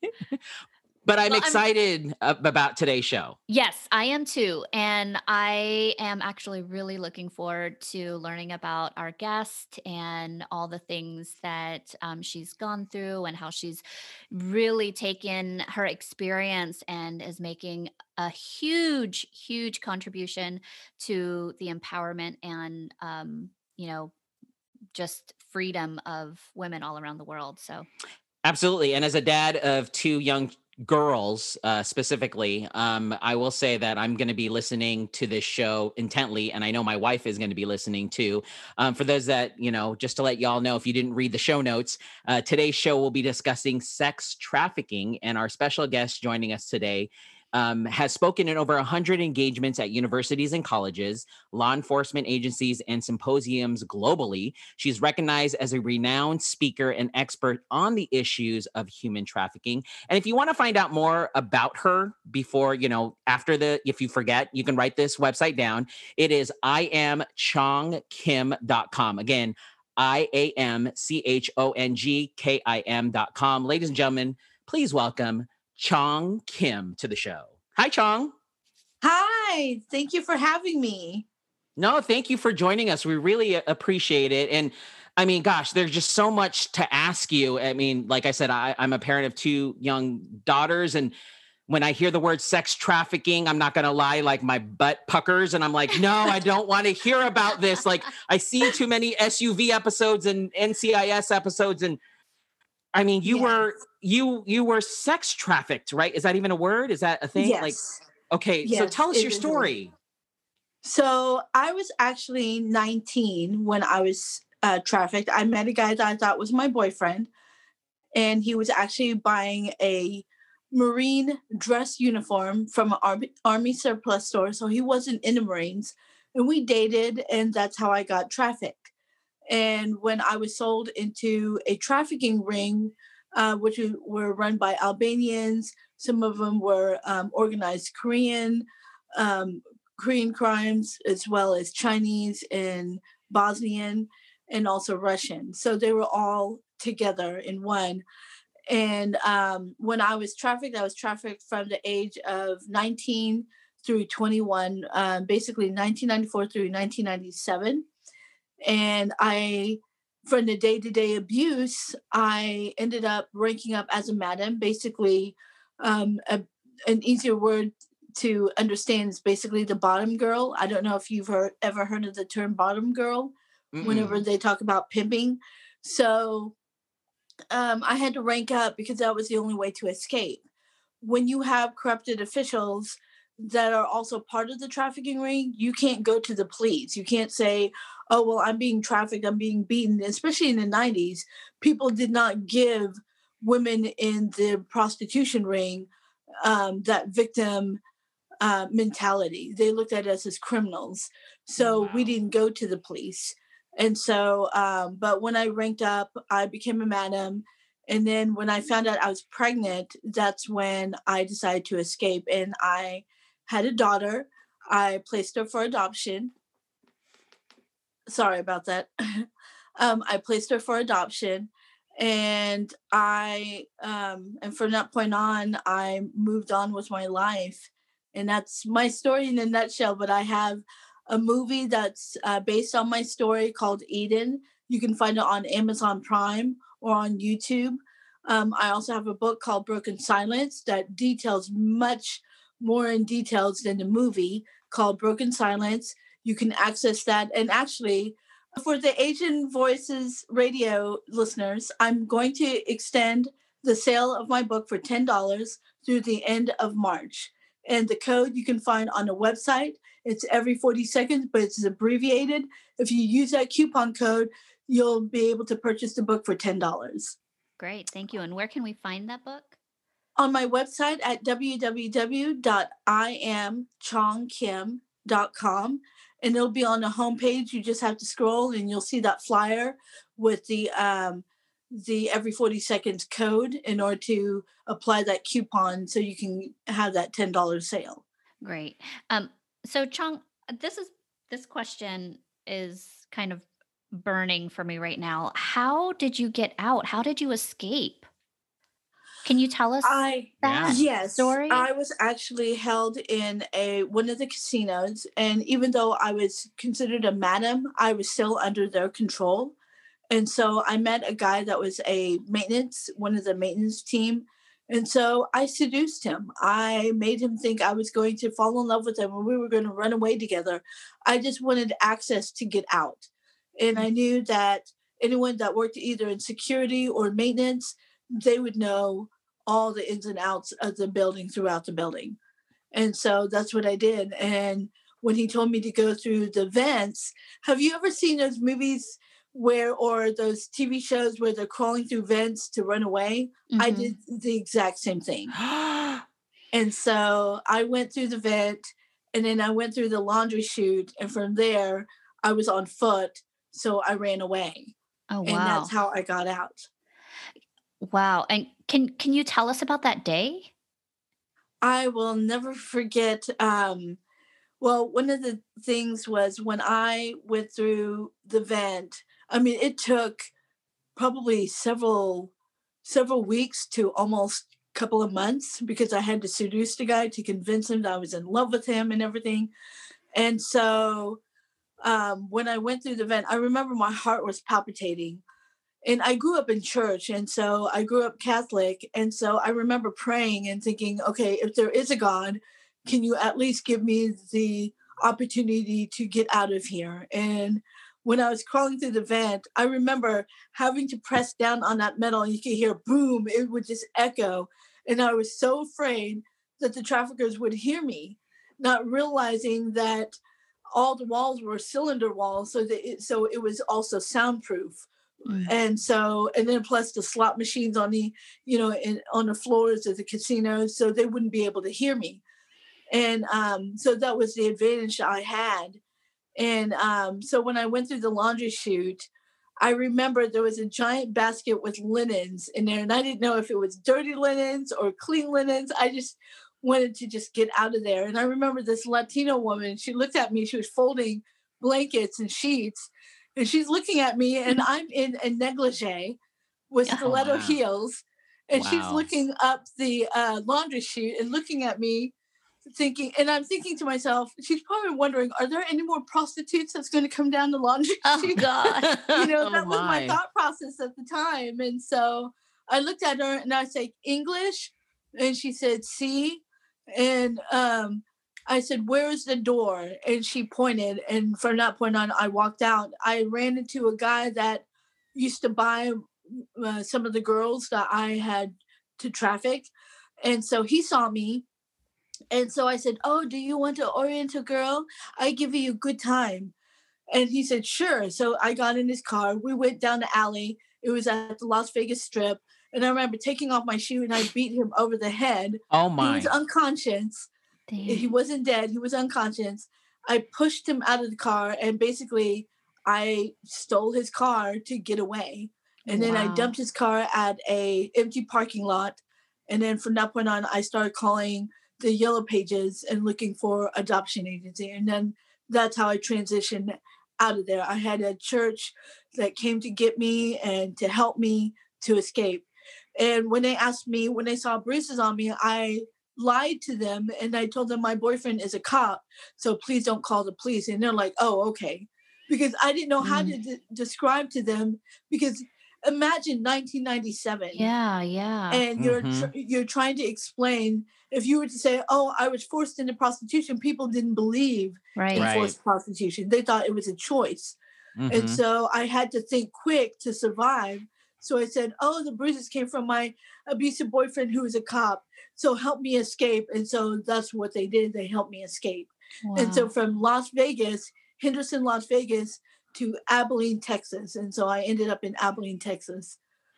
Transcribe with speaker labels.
Speaker 1: But I'm well, excited I'm, about today's show.
Speaker 2: Yes, I am too. And I am actually really looking forward to learning about our guest and all the things that um, she's gone through and how she's really taken her experience and is making a huge, huge contribution to the empowerment and, um, you know, just freedom of women all around the world. So,
Speaker 1: Absolutely. And as a dad of two young girls uh, specifically, um, I will say that I'm going to be listening to this show intently, and I know my wife is going to be listening too. Um, for those that you know, just to let y'all know, if you didn't read the show notes, uh, today's show will be discussing sex trafficking, and our special guest joining us today um, has spoken in over 100 engagements at universities and colleges, law enforcement agencies, and symposiums globally. She's recognized as a renowned speaker and expert on the issues of human trafficking. And if you want to find out more about her before, you know, after the, if you forget, you can write this website down. It is iamchongkim.com. Again, I A M C H O N G K I M.com. Ladies and gentlemen, please welcome Chong Kim to the show. Hi, Chong.
Speaker 3: Hi. Thank you for having me.
Speaker 1: No, thank you for joining us. We really appreciate it. And I mean, gosh, there's just so much to ask you. I mean, like I said, I, I'm a parent of two young daughters, and when I hear the word sex trafficking, I'm not going to lie, like my butt puckers. And I'm like, no, I don't want to hear about this. Like, I see too many SVU episodes and NCIS episodes. And I mean, you yes. were you you were sex trafficked, right? Is that even a word? Is that a thing?
Speaker 3: Yes.
Speaker 1: Like, okay, yes, so tell us your story.
Speaker 3: So I was actually 19 when I was uh, trafficked. I met a guy that I thought was my boyfriend, and he was actually buying a Marine dress uniform from an army, army surplus store. So he wasn't in the Marines, and we dated, and that's how I got trafficked. And when I was sold into a trafficking ring, uh, which were run by Albanians, some of them were um, organized Korean, um, Korean crimes, as well as Chinese and Bosnian, and also Russian. So they were all together in one. And um, when I was trafficked, I was trafficked from the age of 19 through 21, um, basically 1994 through 1997. And I, from the day to day abuse, I ended up ranking up as a madam. Basically, um, a, an easier word to understand is basically the bottom girl. I don't know if you've heard, ever heard of the term bottom girl Mm-mm. whenever they talk about pimping. So um, I had to rank up because that was the only way to escape. When you have corrupted officials that are also part of the trafficking ring, you can't go to the police. You can't say, oh, well, I'm being trafficked, I'm being beaten. Especially in the 90s, people did not give women in the prostitution ring um, that victim uh, mentality. They looked at us as criminals. So wow. we didn't go to the police. And so, um, but when I ranked up, I became a madam. And then when I found out I was pregnant, that's when I decided to escape. And I had a daughter. I placed her for adoption. Sorry about that. um, I placed her for adoption. And I, um, and from that point on, I moved on with my life. And that's my story in a nutshell. But I have a movie that's uh, based on my story called Eden. You can find it on Amazon Prime or on YouTube. Um, I also have a book called Broken Silence that details much more in details than the movie called Broken Silence. You can access that. And actually, for the Asian Voices radio listeners, I'm going to extend the sale of my book for $10 through the end of March. And the code you can find on the website. It's every 40 seconds, but it's abbreviated. If you use that coupon code, you'll be able to purchase the book for $10.
Speaker 2: Great. Thank you. And where can we find that book?
Speaker 3: On my website at www.iamchongkim.com. And it'll be on the homepage. You just have to scroll and you'll see that flyer with the um, the every 40 seconds code in order to apply that coupon so you can have that $10 sale.
Speaker 2: Great. Um, so Chong, this is this question is kind of burning for me right now. How did you get out? How did you escape? Can you tell us
Speaker 3: I, that yes, story? I was actually held in a one of the casinos, and even though I was considered a madam, I was still under their control. And so I met a guy that was a maintenance, one of the maintenance team. And so I seduced him. I made him think I was going to fall in love with him and we were going to run away together. I just wanted access to get out. And I knew that anyone that worked either in security or maintenance, they would know all the ins and outs of the building throughout the building. And so that's what I did. And when he told me to go through the vents, have you ever seen those movies where or those TV shows where they're crawling through vents to run away. Mm-hmm. I did the exact same thing. and so I went through the vent and then I went through the laundry chute and from there I was on foot so I ran away. Oh wow. And that's how I got out.
Speaker 2: Wow. And can can you tell us about that day?
Speaker 3: I will never forget um well, one of the things was when I went through the vent, I mean, it took probably several several weeks to almost couple of months because I had to seduce the guy to convince him that I was in love with him and everything. And so um, when I went through the vent, I remember my heart was palpitating. And I grew up in church, and so I grew up Catholic. And so I remember praying and thinking, okay, if there is a God, can you at least give me the opportunity to get out of here? And when I was crawling through the vent, I remember having to press down on that metal and you could hear boom, it would just echo. And I was so afraid that the traffickers would hear me, not realizing that all the walls were cylinder walls, so that it, so it was also soundproof. Mm. And so, and then plus the slot machines on the, you know, in, on the floors of the casinos, so they wouldn't be able to hear me. And um, so that was the advantage I had and um, so when I went through the laundry chute, I remember there was a giant basket with linens in there, and I didn't know if it was dirty linens or clean linens. I just wanted to just get out of there. And I remember this Latino woman, she looked at me, she was folding blankets and sheets, and she's looking at me, and I'm in a negligee with oh, stiletto wow. heels, and wow. she's looking up the uh, laundry chute and looking at me thinking, and I'm thinking to myself, she's probably wondering, are there any more prostitutes that's going to come down the laundry?
Speaker 2: Oh God!
Speaker 3: you know, that oh was my thought process at the time, and so I looked at her and I said English, and she said see, and um, I said where's the door, and she pointed, and from that point on, I walked out. I ran into a guy that used to buy uh, some of the girls that I had to traffic, and so he saw me and so I said, Oh, do you want to orient a girl? I give you a good time. And he said, Sure. So I got in his car. We went down the alley. It was at the Las Vegas Strip. And I remember taking off my shoe and I beat him over the head.
Speaker 1: Oh my.
Speaker 3: He was unconscious. Damn. He wasn't dead. He was unconscious. I pushed him out of the car and basically I stole his car to get away. And wow. then I dumped his car at a empty parking lot. And then from that point on, I started calling the yellow pages and looking for adoption agency and then that's how i transitioned out of there i had a church that came to get me and to help me to escape and when they asked me when they saw bruises on me i lied to them and i told them my boyfriend is a cop so please don't call the police and they're like oh okay because i didn't know mm. how to de- describe to them because imagine 1997
Speaker 2: yeah yeah
Speaker 3: and you're mm-hmm. tr- you're trying to explain if you were to say oh i was forced into prostitution people didn't believe
Speaker 2: right.
Speaker 3: in
Speaker 2: right.
Speaker 3: forced prostitution they thought it was a choice mm-hmm. and so i had to think quick to survive so i said oh the bruises came from my abusive boyfriend who was a cop so help me escape and so that's what they did they helped me escape wow. and so from las vegas henderson las vegas to Abilene, Texas. And so I ended up in Abilene, Texas.